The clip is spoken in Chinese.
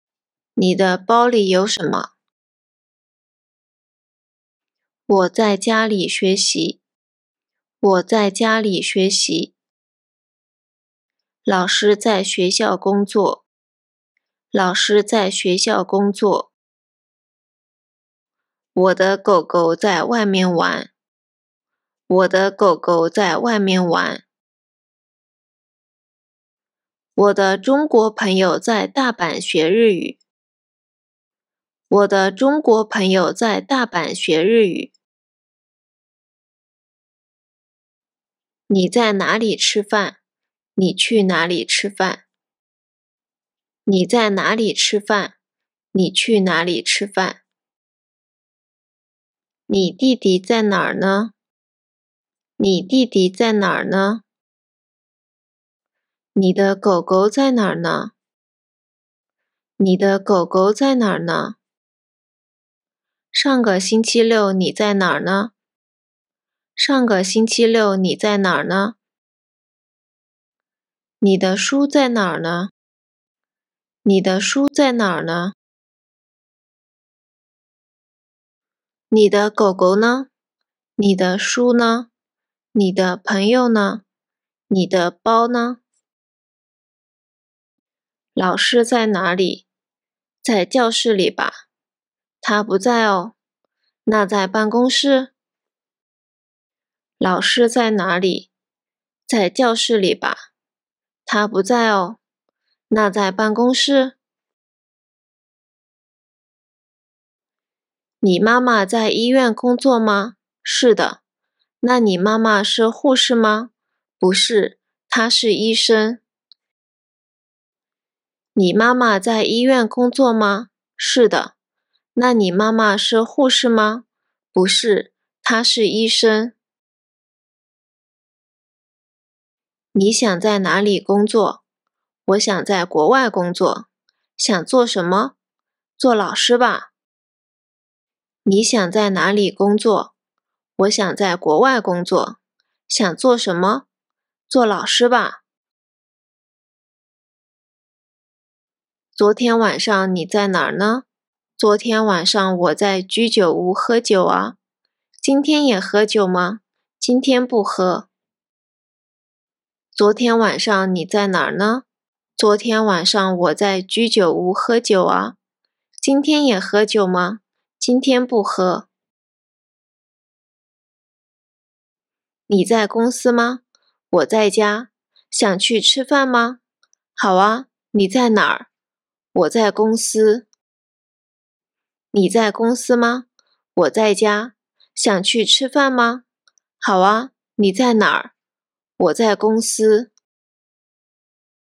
你的包里有什么？我在家里学习。我在家里学习。老师在学校工作。老师在学校工作。我的狗狗在外面玩。我的狗狗在外面玩。我的中国朋友在大阪学日语。我的中国朋友在大阪学日语。你在哪里吃饭？你去哪里吃饭？你在哪里吃饭？你去哪里吃饭？你弟弟在哪儿呢？你弟弟在哪儿呢？你的狗狗在哪儿呢？你的狗狗在哪儿呢？上个星期六你在哪儿呢？上个星期六你在哪儿呢？你的书在哪儿呢？你的书在哪儿呢？你的狗狗呢？你的书呢？你的朋友呢？你的包呢？老师在哪里？在教室里吧。他不在哦。那在办公室？老师在哪里？在教室里吧。他不在哦。那在办公室？你妈妈在医院工作吗？是的。那你妈妈是护士吗？不是，她是医生。你妈妈在医院工作吗？是的。那你妈妈是护士吗？不是，她是医生。你想在哪里工作？我想在国外工作。想做什么？做老师吧。你想在哪里工作？我想在国外工作。想做什么？做老师吧。昨天晚上你在哪儿呢？昨天晚上我在居酒屋喝酒啊。今天也喝酒吗？今天不喝。昨天晚上你在哪儿呢？昨天晚上我在居酒屋喝酒啊。今天也喝酒吗？今天不喝。你在公司吗？我在家。想去吃饭吗？好啊。你在哪儿？我在公司。你在公司吗？我在家。想去吃饭吗？好啊。你在哪儿？我在公司。